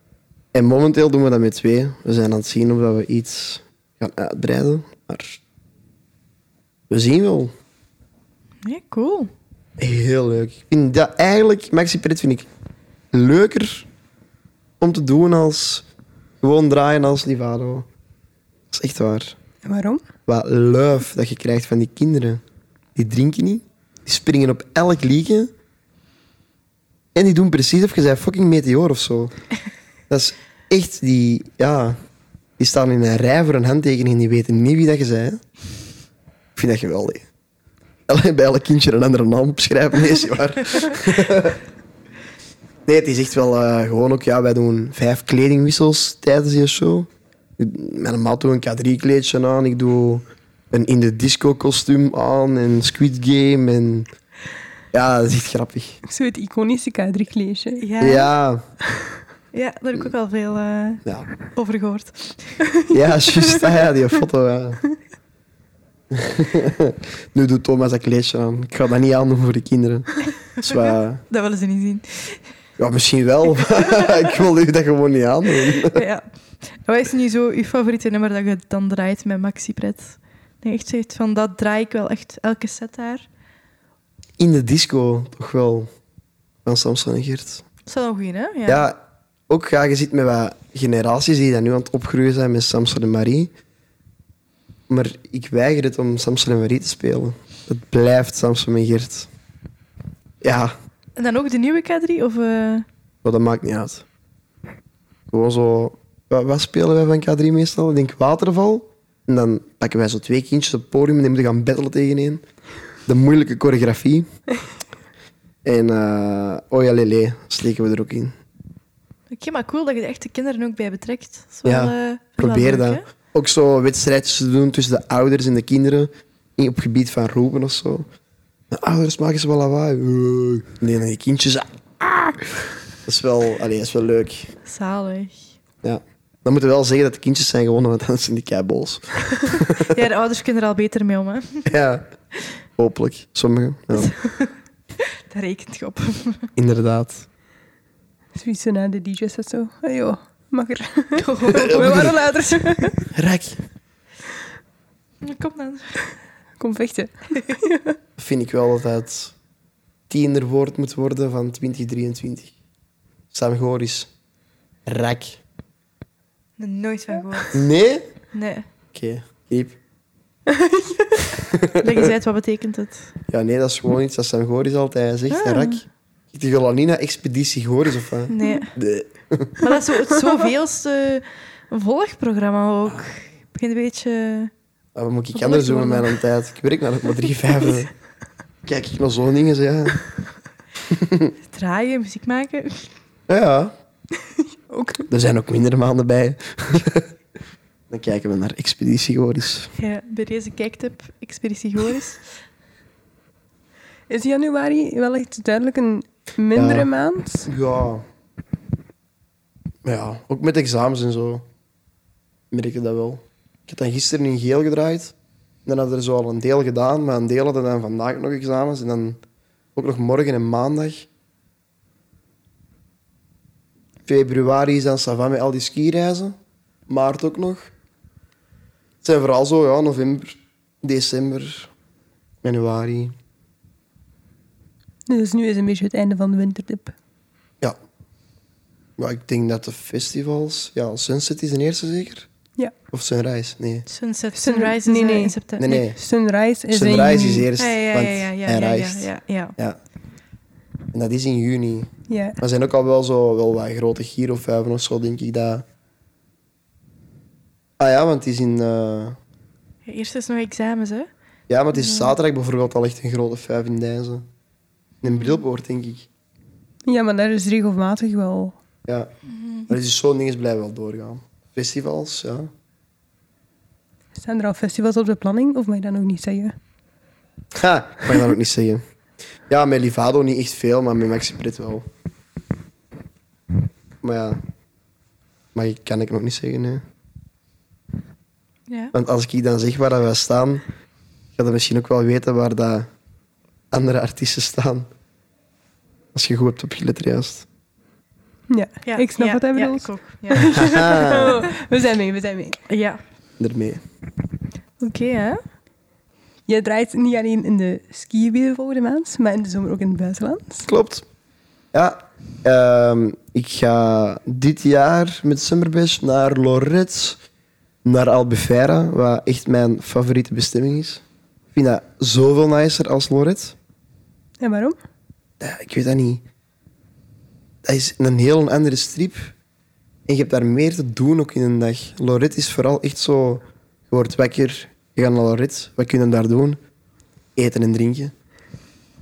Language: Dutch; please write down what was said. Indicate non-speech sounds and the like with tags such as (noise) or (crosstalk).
En momenteel doen we dat met twee. We zijn aan het zien of dat we iets gaan uitbreiden. Maar we zien wel. Ja, cool. Heel leuk. Ik vind dat eigenlijk, Maxi Pret vind ik leuker om te doen als gewoon draaien als Livado. Dat is echt waar. En waarom? Wat love dat je krijgt van die kinderen. Die drinken niet, die springen op elk liedje. En die doen precies of je zei fucking meteor of zo. Dat is echt die, ja, die staan in een rij voor een handtekening en die weten niet wie dat je zei. Ik vind dat geweldig. Alleen bij elk kindje een andere naam opschrijven, nee, is niet waar. Nee, het is echt wel eh, gewoon ook, ja, wij doen vijf kledingwissels tijdens die show. Mijn maat doet een K3-kleedje aan, ik doe een in de disco kostuum aan en Squid Game en... Ja, dat is echt grappig. Zo het iconische K3-kleesje. Ja, Ja, ja. ja. daar heb ik ook al veel eh, Ja, over gehoord. (laughs) juist. Ah ja, die foto, ja. (laughs) nu doet Thomas dat kleedje aan. Ik ga dat niet aandoen voor de kinderen. Dus, eh, Dat willen ze niet zien. (laughs) ja, misschien wel. (laughs) maar ik wil u dat gewoon niet aandoen. ja. Wat is nu zo uw favoriete nummer dat je dan draait met Maxi-pret? Dat je echt zegt van dat draai ik wel echt elke set daar. In de disco, toch wel. Van Samson en Geert. Dat is wel een goeie, hè? Ja. Ja, ook ja, je ziet met wat generaties die daar nu aan het opgroeien zijn met Samson en Marie. Maar ik weiger het om Samson en Marie te spelen. Het blijft Samson en Geert. Ja, En dan ook de nieuwe K3? Of, eh, maar dat maakt niet uit. Gewoon zo... Wat, wat spelen wij van K3 meestal? Ik denk Waterval. En dan pakken wij zo twee kindjes op het podium en die moeten gaan battelen tegen één. De moeilijke choreografie. En eh Oja Lele steken we er ook in. Oké, maar cool dat je er echt de kinderen ook bij betrekt. Dat is wel, Ja, eh, wel Probeer leuk, dat. hè? Ook zo wedstrijdjes te doen tussen de ouders en de kinderen. in- Op gebied van roepen of zo. De ouders maken ze wel lawaai. Nee, nee, die kindjes. ah. Dat is wel, allee, dat is wel leuk. Zalig. Ja. Dan moeten we wel zeggen dat de kindjes zijn gewonnen, want anders zijn die keibols. Ja, de ouders kunnen er al beter mee om, hè? Ja. Hopelijk. Sommigen. Ja. Daar rekent (laughs) je op. Inderdaad. Zoiets zo na de DJ's dat zo. Ah joh, mag er. We waren later. Rek. (laughs) Kom dan. Kom vechten. Vind ik wel dat het tienerwoord moet worden van 2023. Samgorisch. Rek. Er nooit van gehoord. Nee? Nee. Oké, diep. Leg eens uit, wat betekent het? Ja, nee, dat is gewoon iets dat Sam Goris altijd zegt. Ah. Ah. Rak. De Golanina-expeditie Goris of wat? Nee. De, Maar dat is zo, het zoveelste volgprogramma ook. Ik begin een beetje... Ah, wat moet ik Wat anders doen met worden? mijn tijd? Ik werk maar nog maar drie vijfde. Kijk ik naar zo'n dingen, zo, ja. draaien, muziek maken. Ja, ja. Ook. Er zijn ook minder maanden bij. (laughs) Dan kijken we naar Expeditie Goris. Ja, bij deze kijktip, Expeditie Goris. Is januari wel echt duidelijk een mindere Ja. maand? Ja. Ja, ook met examens en zo. Merk je dat wel. Ik had dan gisteren in geel gedraaid. En dan hadden we er zo al een deel gedaan. Maar een deel hadden dan vandaag nog examens. En dan ook nog morgen en maandag. Februari is dan Savan met al die skireizen. Maart ook nog. Het zijn vooral zo, ja, november, december, januari. Dus nu is een beetje het einde van de winterdip. Ja. Maar ik denk dat de festivals... Ja, Sunset is de eerste zeker? Ja. Of Sunrise? Nee. Sunset, Sun- Sunrise is nee, eh, nee. in september. Nee, nee. Sunrise is in Sunrise is juni. eerst, Ah, ja, want ja, ja, ja, hij ja, ja, reist. ja, ja. Ja. En dat is in juni. Ja. Maar er zijn ook al wel zo wel wat grote girovuiven of zo, denk ik. Dat... Ah ja, want het is in... eh, Ja, Eerst is nog examens, hè. Ja, maar het Mhm. is zaterdag bijvoorbeeld al echt een grote vijf in Dijzen. In Mhm. een brilpoort, denk ik. ja, maar daar is regelmatig wel. Ja. Mhm. Maar dus zo'n ding is blijven wel doorgaan. Festivals, ja. Staan er al festivals op de planning? Of mag je dat nog niet zeggen? Ha, mag je dat ook niet zeggen. Ja, met Livado niet echt veel, maar met Maxiprit wel. Maar ja, maar ik- kan ik nog niet zeggen, nee. Ja. Want als ik dan zeg waar dat wij staan, ga je misschien ook wel weten waar dat andere artiesten staan. Als je goed hebt opgelet, juist. Ja, Ja, ik snap ja, wat hij ja, bedoelt. (laughs) ik ook. Ja, Haha, we zijn mee, we zijn mee. ja. daarmee. oké, hè. Je draait niet alleen in de skigebieden volgende maand, maar in de zomer ook in het buitenland. Klopt. Ja, ehm, ik ga dit jaar met Summerbash naar Lorette, naar Albufeira, wat echt mijn favoriete bestemming is. Ik vind dat zoveel nicer als Lorette. En waarom? Ja, ik weet dat niet. Dat is een heel andere strip. En je hebt daar meer te doen ook in een dag. Lorette is vooral echt zo... Je wordt wekker, je gaat naar Lorette. Wat kunnen we daar doen? Eten en drinken.